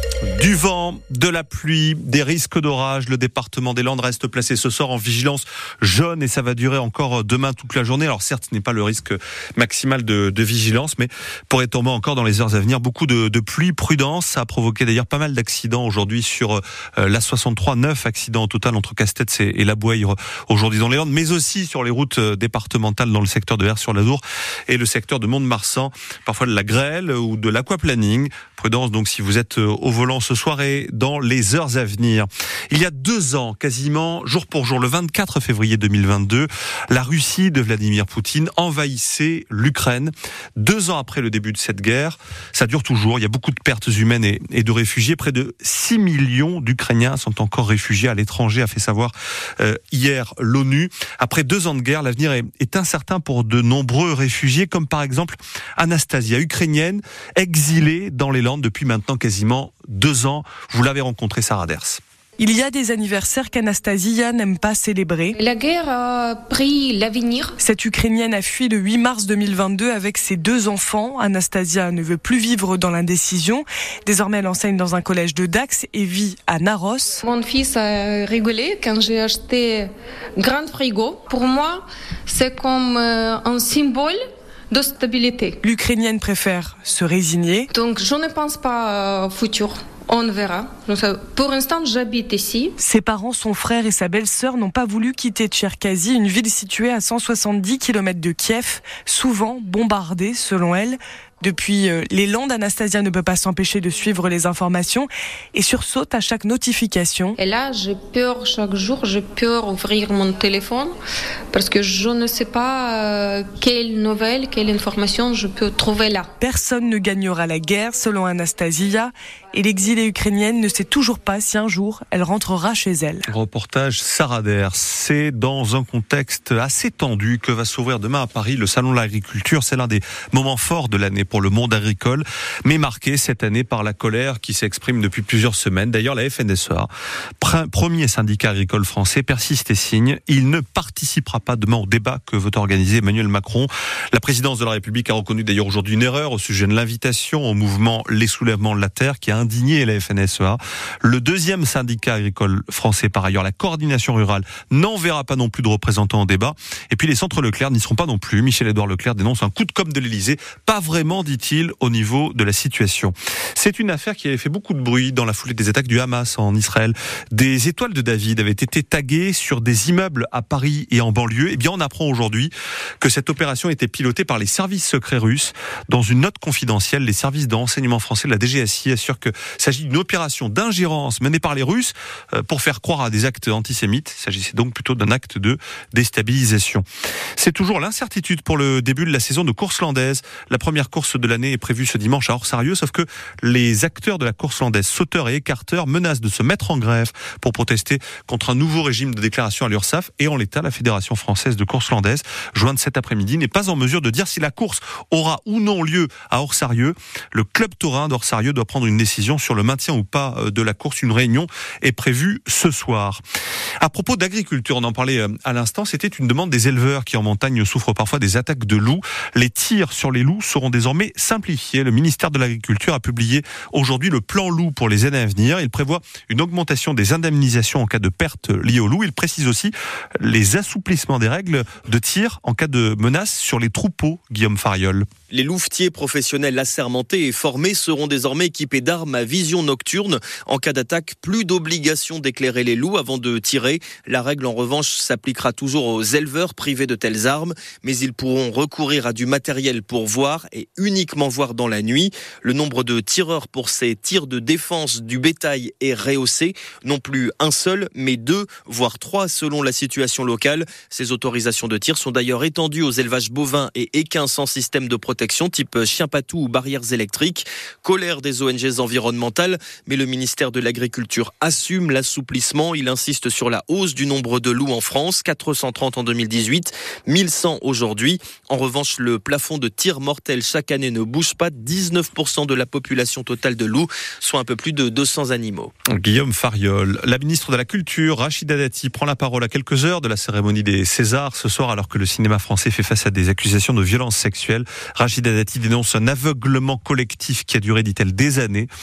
Du vent, de la pluie, des risques d'orage. Le département des Landes reste placé ce soir en vigilance jaune et ça va durer encore demain toute la journée. Alors certes, ce n'est pas le risque maximal de, de, vigilance, mais pourrait tomber encore dans les heures à venir. Beaucoup de, de pluie, prudence. Ça a provoqué d'ailleurs pas mal d'accidents aujourd'hui sur euh, la 63. 9 accidents au total entre Castets et, et La Bouille aujourd'hui dans les Landes, mais aussi sur les routes euh, départementales dans le secteur de Vers-sur-l'Adour et le secteur de Mont-de-Marsan. Parfois de la grêle ou de l'aquaplaning. Prudence donc si vous êtes euh, au volant ce soir et dans les heures à venir. Il y a deux ans, quasiment jour pour jour, le 24 février 2022, la Russie de Vladimir Poutine envahissait l'Ukraine. Deux ans après le début de cette guerre, ça dure toujours. Il y a beaucoup de pertes humaines et, de réfugiés. Près de 6 millions d'Ukrainiens sont encore réfugiés à l'étranger, a fait savoir euh, hier l'ONU. Après deux ans de guerre, l'avenir est incertain pour de nombreux réfugiés, comme par exemple Anastasia, ukrainienne, exilée dans les Landes depuis maintenant quasiment deux ans. Vous l'avez rencontré, Sarah Ders. Il y a des anniversaires qu'Anastasia n'aime pas célébrer. La guerre a pris l'avenir. Cette Ukrainienne a fui le 8 mars 2022 avec ses deux enfants. Anastasia ne veut plus vivre dans l'indécision. Désormais, elle enseigne dans un collège de Dax et vit à Naros. Mon fils a rigolé quand j'ai acheté grand frigo. Pour moi, c'est comme un symbole de stabilité. L'Ukrainienne préfère se résigner. Donc je ne pense pas au futur. On verra. Pour l'instant, j'habite ici. Ses parents, son frère et sa belle-sœur n'ont pas voulu quitter Tcherkazy, une ville située à 170 km de Kiev, souvent bombardée, selon elle. Depuis les Landes, Anastasia ne peut pas s'empêcher de suivre les informations et sursaute à chaque notification. Et là, j'ai peur chaque jour, j'ai peur d'ouvrir mon téléphone parce que je ne sais pas quelle nouvelle, quelle information je peux trouver là. Personne ne gagnera la guerre, selon Anastasia, et ukrainienne ne sait toujours pas si un jour elle rentrera chez elle. Reportage Sarah Der. C'est dans un contexte assez tendu que va s'ouvrir demain à Paris le Salon de l'agriculture. C'est l'un des moments forts de l'année pour le monde agricole, mais marqué cette année par la colère qui s'exprime depuis plusieurs semaines. D'ailleurs, la FNSEA, premier syndicat agricole français, persiste et signe. Il ne participera pas demain au débat que veut organiser Emmanuel Macron. La présidence de la République a reconnu d'ailleurs aujourd'hui une erreur au sujet de l'invitation au mouvement Les Soulèvements de la Terre qui a indigné la FNSEA. Le deuxième syndicat agricole français, par ailleurs, la coordination rurale, n'enverra pas non plus de représentants au débat. Et puis les centres Leclerc n'y seront pas non plus. Michel-Édouard Leclerc dénonce un coup de com' de l'Elysée. Pas vraiment, dit-il, au niveau de la situation. C'est une affaire qui avait fait beaucoup de bruit dans la foulée des attaques du Hamas en Israël. Des étoiles de David avaient été taguées sur des immeubles à Paris et en banlieue. Eh bien, on apprend aujourd'hui que cette opération était pilotée par les services secrets russes. Dans une note confidentielle, les services de renseignement français de la DGSI assurent qu'il s'agit d'une opération d'ingérence menée par les Russes pour faire croire à des actes antisémites. Il s'agissait donc plutôt d'un acte de déstabilisation. C'est toujours l'incertitude pour le début de la saison de course landaise. La première course de l'année est prévue ce dimanche à Orsarieux, sauf que les acteurs de la course landaise, sauteurs et écarteurs, menacent de se mettre en grève pour protester contre un nouveau régime de déclaration à l'URSSAF. Et en l'état, la Fédération française de course landaise, jointe cet après-midi, n'est pas en mesure de dire si la course aura ou non lieu à Orsarieux. Le club taurin d'Orsarieux doit prendre une décision sur le maintien ou pas de la course. Une réunion est prévue ce soir. À propos d'agriculture, on en parlait à l'instant, c'était une demande des éleveurs qui en montagne souffrent parfois des attaques de loups. Les tirs sur les loups seront désormais simplifiés. Le ministère de l'Agriculture a publié aujourd'hui le plan loup pour les années à venir. Il prévoit une augmentation des indemnisations en cas de perte liée au loup. Il précise aussi les assouplissements des règles de tir en cas de menace sur les troupeaux, Guillaume Fariol. Les louvetiers professionnels assermentés et formés seront désormais équipés d'armes à vision nocturne. En cas d'attaque, plus d'obligation d'éclairer les loups avant de tirer. La règle, en revanche, s'appliquera toujours aux éleveurs privés de telles armes, mais ils pourront recourir à du matériel pour voir et uniquement voir dans la nuit. Le nombre de tireurs pour ces tirs de défense du bétail est rehaussé. Non plus un seul, mais deux, voire trois selon la situation locale. Ces autorisations de tir sont d'ailleurs étendues aux élevages bovins et équins sans système de protection type chien patou ou barrières électriques. Colère des ONG environnementales, mais le ministère de l'Agriculture assume l'assouplissement. Il insiste sur la hausse du nombre de loups en France, 430 en 2018, 1100 aujourd'hui. En revanche, le plafond de tir mortel chaque année ne bouge pas. 19% de la population totale de loups, soit un peu plus de 200 animaux. Guillaume Fariol, la ministre de la Culture, Rachida Dati, prend la parole à quelques heures de la cérémonie des Césars ce soir alors que le cinéma français fait face à des accusations de violence sexuelle. Rachida Dati dénonce un aveuglement collectif qui a duré, dit-elle, des années.